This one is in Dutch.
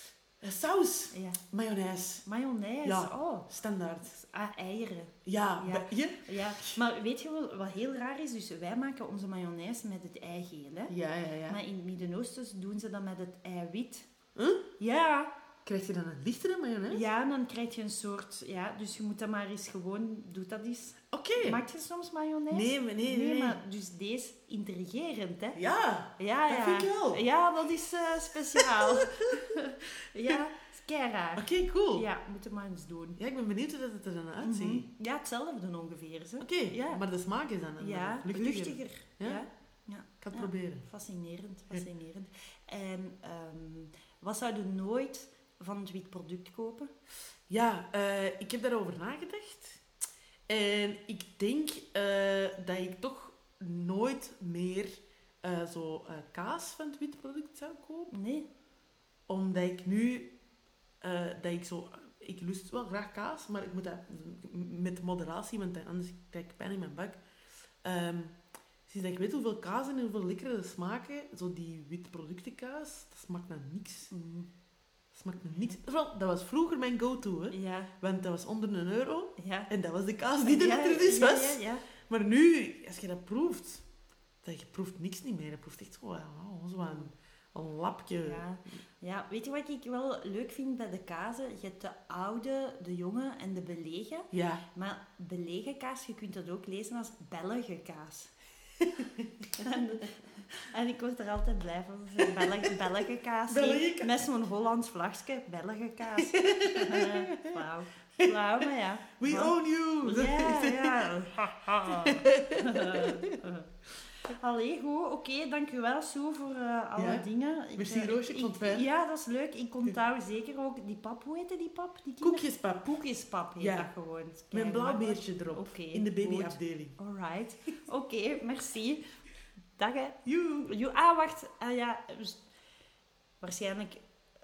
Eh, saus. Ja. Mayonaise. Mayonaise? Ja. Oh. Standaard. Ah, eieren. Ja. Ja. bij- Hier? Ja, maar weet je wel, wat heel raar is? Dus wij maken onze mayonaise met het eigeel, hè? Ja, ja, ja. Maar in het Midden-Oosten doen ze dat met het eiwit. Huh? Ja, Krijg je dan een lichtere mayonaise? ja, en dan krijg je een soort... Ja, dus je moet dat maar eens gewoon... Doe dat eens. Oké. Maak je soms mayonaise? Nee, maar nee, nee. nee. maar dus deze intrigerend, hè? Ja. Ja, Dat ja. vind ik wel. Ja, dat is eh, speciaal. ja, dat is kei raar. Oké, cool. Ja. Ja, moeten we maar eens doen. ik ben benieuwd hoe dat het er dan uitziet. Mhm. Ja, hetzelfde ongeveer, hè? Oké, Ja. maar de smaak is dan anders. Ja, Luchtiger. luchtiger. Ja? ja. Ik ga het Ja. proberen. Fascinerend, fascinerend. En ehm, wat zou je nooit van het wit product kopen? Ja, eh, ik heb daarover nagedacht. En ik denk eh, dat ik toch nooit meer eh, zo eh, kaas van het wit product zou kopen. Nee? Omdat ik nu... eh, dat ik zo... Ik lust wel graag kaas, maar ik moet dat met moderatie, want anders krijg ik pijn in mijn buik. Ehm sinds dat ik weet hoeveel kaas en hoeveel lekkere smaken, zo die wit productenkaas, dat smaakt naar niks. Dat smaakt naar niks. Wel, Dat was vroeger mijn go-to, hè. Ja, Want dat was onder een euro. ja. En dat was de kaas die er Ja, er dus was. Ja, ja, ja. Maar nu, als je dat proeft, dat je proeft niks niet meer. Je proeft echt zo, oh, zo een, een lapje. Ja. Ja, weet je wat ik wel leuk vind bij de kazen? Je hebt de oude, de jonge en de belegen. Ja. Maar belegen kaas, je kunt dat ook lezen als Belgische kaas. en, en ik word er altijd blij van. Dat is een Belg, Belgische kaas. Belgische kaas. Met zo'n Hollands vlagje, Belgische kaas. Wauw. Wauw, maar ja. We Voilà. own you! Ja, ja. Allee, goed. Oké, dankjewel Sue voor eh, alle Ja. dingen. Ik, Merci, eh, Roosje, ik vond het fijn. Ja, dat is leuk. Ik onthoud zeker ook die pap. Hoe heette die pap? Die kinder- Koekjespap. Koekjespap heet Ja. dat gewoon. Met een blauw Keimakkelijk. beertje erop. Oké, in de goed. babyafdeling. Alright. Oké, merci. Dag hè. Joe. Jo- Ah, wacht. Ah, ja. dus Waarschijnlijk